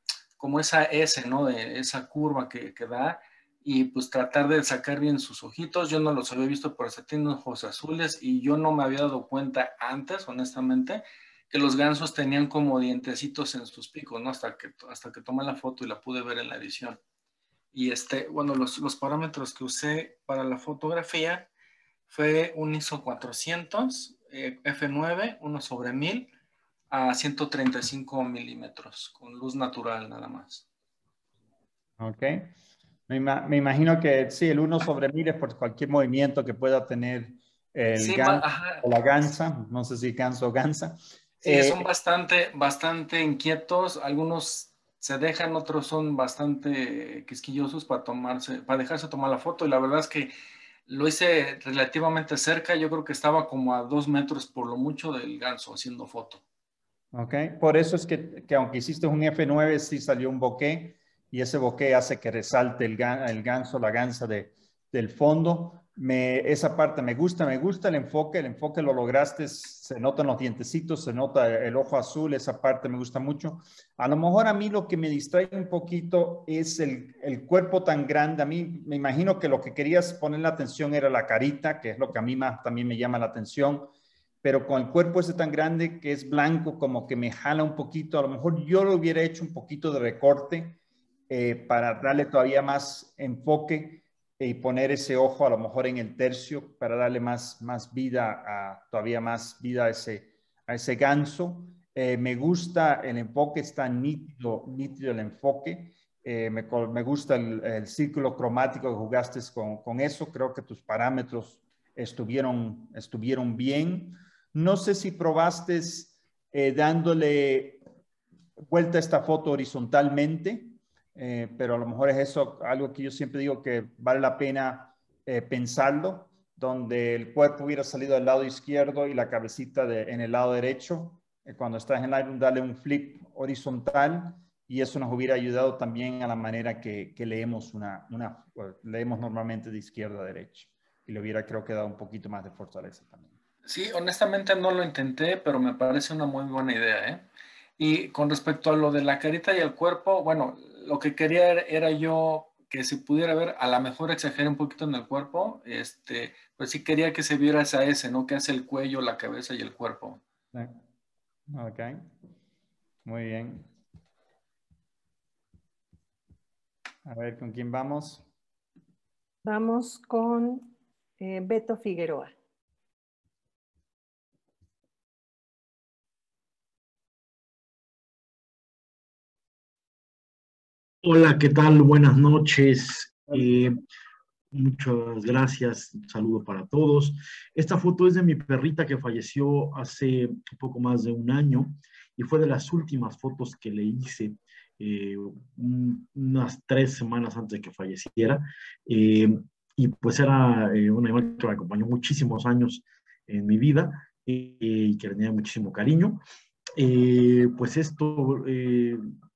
como esa S, ¿no? De esa curva que, que da y pues tratar de sacar bien sus ojitos. Yo no los había visto, pero se tienen ojos azules y yo no me había dado cuenta antes, honestamente, que los gansos tenían como dientecitos en sus picos, ¿no? Hasta que, hasta que tomé la foto y la pude ver en la edición. Y este, bueno, los, los parámetros que usé para la fotografía fue un ISO 400, F9, 1 sobre 1000 a 135 milímetros, con luz natural nada más. Ok. Me, me, imagino que sí, el 1 sobre 1000 es por cualquier movimiento que pueda tener el ganso o la gansa, no sé si ganso o gansa. Sí, eh, son bastante, bastante inquietos. Algunos se dejan, otros son bastante quisquillosos para tomarse, para dejarse tomar la foto. Y la verdad es que lo hice relativamente cerca. Yo creo que estaba como a dos metros por lo mucho del ganso haciendo foto. Ok, por eso es que, que aunque hiciste un F9, sí salió un bokeh y ese bokeh hace que resalte el, el ganso, la gansa de, del fondo me, esa parte me gusta, me gusta el enfoque, el enfoque lo lograste, se notan los dientecitos, se nota el ojo azul, esa parte me gusta mucho. A lo mejor a mí lo que me distrae un poquito es el, el cuerpo tan grande. A mí me imagino que lo que querías poner la atención era la carita, que es lo que a mí también me llama la atención, pero con el cuerpo ese tan grande que es blanco, como que me jala un poquito. A lo mejor yo lo hubiera hecho un poquito de recorte eh, para darle todavía más enfoque y poner ese ojo a lo mejor en el tercio para darle más, más vida, a, todavía más vida a ese, a ese ganso. Eh, me gusta el enfoque, está nítido, nítido el enfoque. Eh, me, me, gusta el, círculo cromático que jugaste con, con, eso. Creo que tus parámetros estuvieron, estuvieron bien. No sé si probaste eh, dándole vuelta a esta foto horizontalmente. Eh, pero a lo mejor es eso algo que yo siempre digo que vale la pena eh, pensarlo, donde el cuerpo hubiera salido del lado izquierdo y la cabecita de, en el lado derecho. Eh, cuando estás en Lightroom, dale un flip horizontal y eso nos hubiera ayudado también a la manera que, que leemos, una, una, leemos normalmente de izquierda a derecha y le hubiera creo que dado un poquito más de fortaleza también. Sí, honestamente no lo intenté, pero me parece una muy buena idea. ¿eh? Y con respecto a lo de la carita y el cuerpo, bueno, lo que quería era yo que se pudiera ver, a lo mejor exageré un poquito en el cuerpo, este, pues sí quería que se viera esa S, ¿no? Que hace el cuello, la cabeza y el cuerpo. Ok, muy bien. A ver, ¿con quién vamos? Vamos con eh, Beto Figueroa. Hola, ¿qué tal? Buenas noches. Eh, muchas gracias. Un saludo para todos. Esta foto es de mi perrita que falleció hace un poco más de un año y fue de las últimas fotos que le hice eh, unas tres semanas antes de que falleciera. Eh, y pues era un animal que me acompañó muchísimos años en mi vida y que tenía muchísimo cariño. pues esto